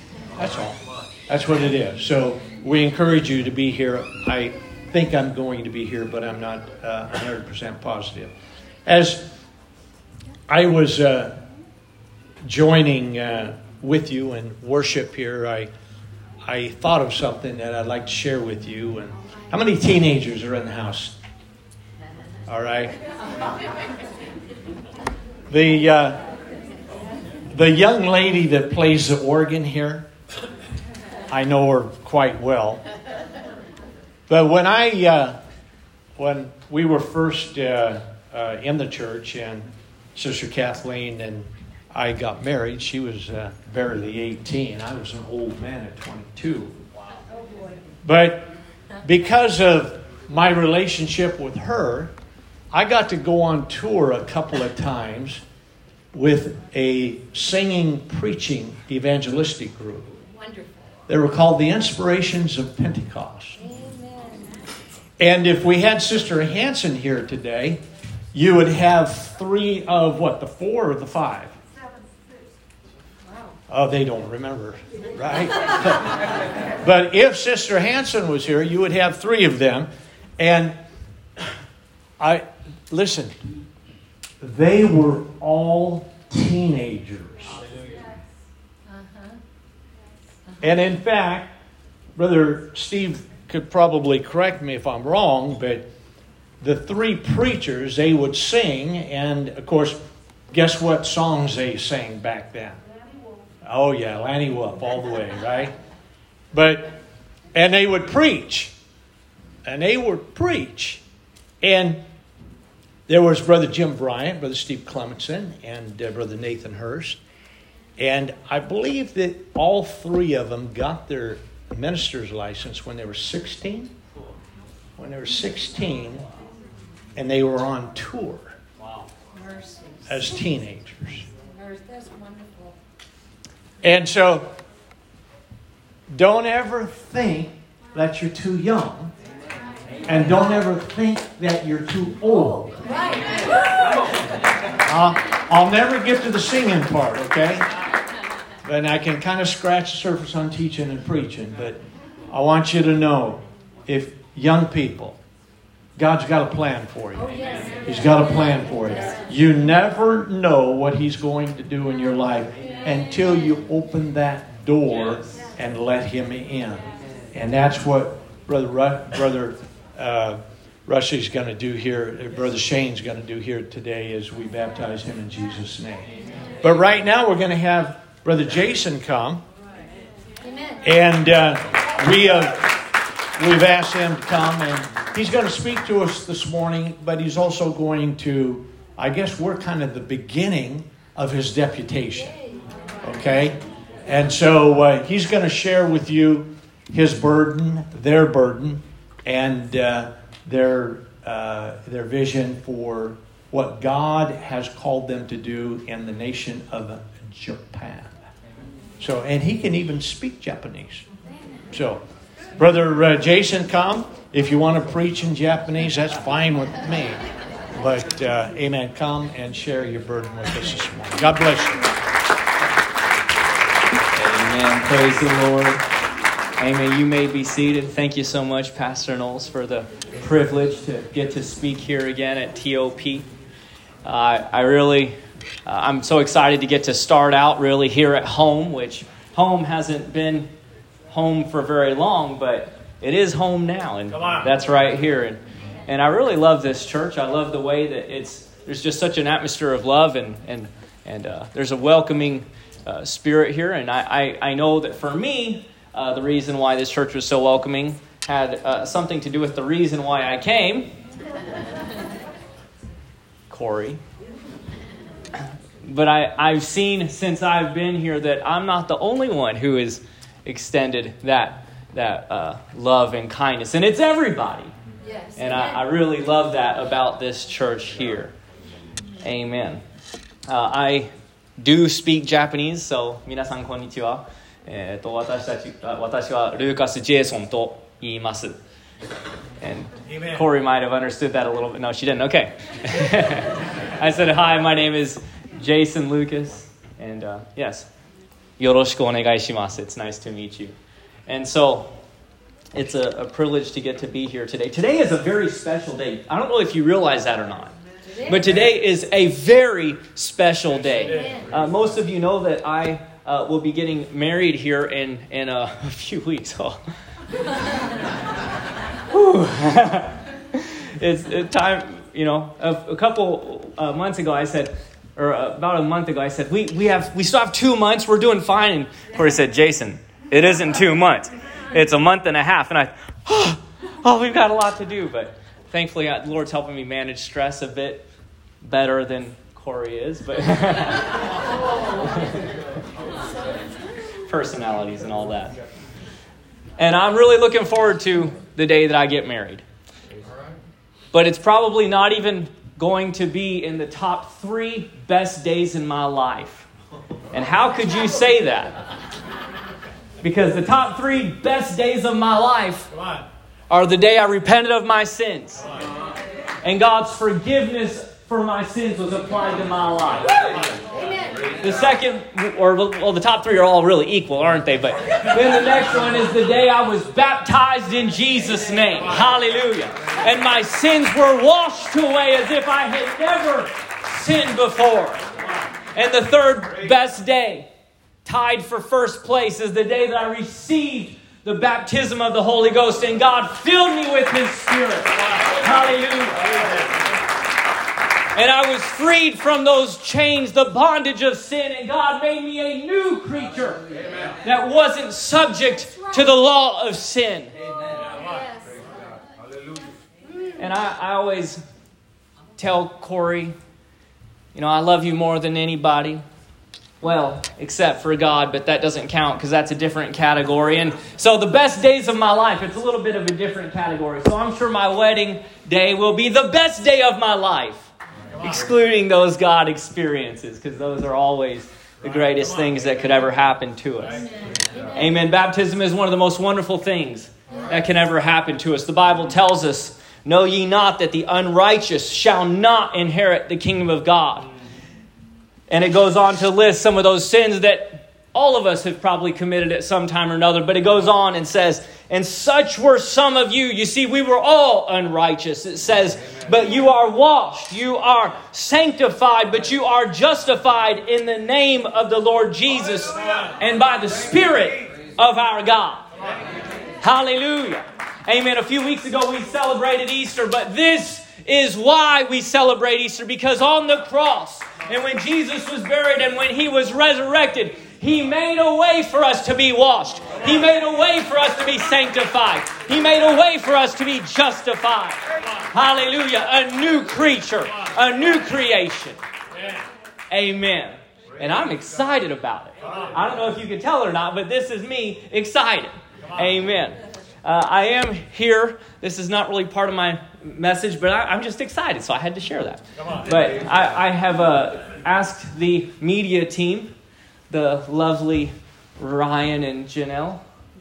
That's all. That's what it is. So we encourage you to be here. I think I'm going to be here, but I'm not uh, 100% positive. As I was uh, joining uh, with you in worship here, I I thought of something that I'd like to share with you. And how many teenagers are in the house? All right. The uh, the young lady that plays the organ here, I know her quite well. But when I uh, when we were first uh, uh, in the church and Sister Kathleen and I got married, she was uh, barely 18. I was an old man at 22. Wow! But because of my relationship with her, I got to go on tour a couple of times with a singing, preaching evangelistic group. Wonderful. They were called the Inspirations of Pentecost. Amen. And if we had Sister Hanson here today, you would have three of what, the four or the five? Wow. Oh, they don't remember, right? but if Sister Hanson was here, you would have three of them. And I listen, they were all teenagers. Uh-huh. And in fact, Brother Steve could probably correct me if I'm wrong, but the three preachers, they would sing, and of course, guess what songs they sang back then? Oh, yeah, Lanny Wolfe, all the way, right? But, and they would preach. And they would preach. And there was Brother Jim Bryant, Brother Steve Clementson, and uh, Brother Nathan Hurst. And I believe that all three of them got their minister's license when they were 16. When they were 16, and they were on tour Mercy. as teenagers. That's wonderful. And so, don't ever think that you're too young, and don't ever think that you're too old. I'll, I'll never get to the singing part, okay? And I can kind of scratch the surface on teaching and preaching, but I want you to know if young people, God's got a plan for you. Oh. He's got a plan for you. You never know what He's going to do in your life until you open that door and let Him in. And that's what Brother Brother uh, Rushie's going to do here. uh, Brother Shane's going to do here today as we baptize him in Jesus' name. But right now we're going to have Brother Jason come, and uh, we uh, we've asked him to come, and he's going to speak to us this morning. But he's also going to, I guess, we're kind of the beginning of his deputation. Okay? And so uh, he's going to share with you his burden, their burden, and uh, their, uh, their vision for what God has called them to do in the nation of Japan. So, and he can even speak Japanese. So, Brother uh, Jason, come. If you want to preach in Japanese, that's fine with me. But, uh, amen, come and share your burden with us this morning. God bless you. Amen. Praise the Lord. Amen. You may be seated. Thank you so much, Pastor Knowles, for the privilege to get to speak here again at TOP. Uh, I really, uh, I'm so excited to get to start out really here at home, which home hasn't been home for very long, but it is home now, and that's right here. And, and I really love this church. I love the way that it's there's just such an atmosphere of love, and and and uh, there's a welcoming uh, spirit here. And I, I I know that for me, uh, the reason why this church was so welcoming had uh, something to do with the reason why I came. Corey. But I, I've seen since I've been here that I'm not the only one who has extended that, that uh, love and kindness, and it's everybody. Yes. And I, I, really love that about this church here. Amen. Uh, I do speak Japanese, so 皆さんこんにちは。えっ、ー、と私たち私はルーカス・ジェイソンと言います。And eh, Amen. Corey might have understood that a little bit. No, she didn't. Okay. I said, Hi, my name is Jason Lucas. And uh, yes, よろしくお願いします. It's nice to meet you. And so, it's a, a privilege to get to be here today. Today is a very special day. I don't know if you realize that or not. But today is a very special day. Uh, most of you know that I uh, will be getting married here in, in a, a few weeks. Oh. It's uh, time, you know, a, a couple uh, months ago I said, or about a month ago I said, we, we, have, we still have two months, we're doing fine. And Corey said, Jason, it isn't two months, it's a month and a half. And I, oh, we've got a lot to do. But thankfully, uh, the Lord's helping me manage stress a bit better than Corey is. But personalities and all that. And I'm really looking forward to the day that I get married. But it's probably not even going to be in the top three best days in my life. And how could you say that? Because the top three best days of my life are the day I repented of my sins. And God's forgiveness for my sins was applied to my life. Amen. The second, or well, the top three are all really equal, aren't they? But then the next one is the day I was baptized in Jesus' name. Hallelujah. And my sins were washed away as if I had never sinned before. And the third best day, tied for first place, is the day that I received the baptism of the Holy Ghost and God filled me with His Spirit. Hallelujah. And I was freed from those chains, the bondage of sin, and God made me a new creature that wasn't subject to the law of sin. Yes. And I, I always tell Corey, you know, I love you more than anybody. Well, except for God, but that doesn't count because that's a different category. And so the best days of my life, it's a little bit of a different category. So I'm sure my wedding day will be the best day of my life, excluding those God experiences because those are always the greatest things that could ever happen to us. Amen. Baptism is one of the most wonderful things that can ever happen to us. The Bible tells us, Know ye not that the unrighteous shall not inherit the kingdom of God? And it goes on to list some of those sins that all of us have probably committed at some time or another, but it goes on and says, And such were some of you. You see, we were all unrighteous. It says, But you are washed, you are sanctified, but you are justified in the name of the Lord Jesus and by the Spirit of our God. Hallelujah. Amen. A few weeks ago we celebrated Easter, but this is why we celebrate Easter because on the cross and when Jesus was buried and when he was resurrected, he made a way for us to be washed. He made a way for us to be sanctified. He made a way for us to be justified. Hallelujah. A new creature, a new creation. Amen. And I'm excited about it. I don't know if you can tell or not, but this is me excited. Amen. Uh, I am here. This is not really part of my message, but I, am just excited, so I had to share that. But I, I have uh, asked the media team, the lovely Ryan and Janelle,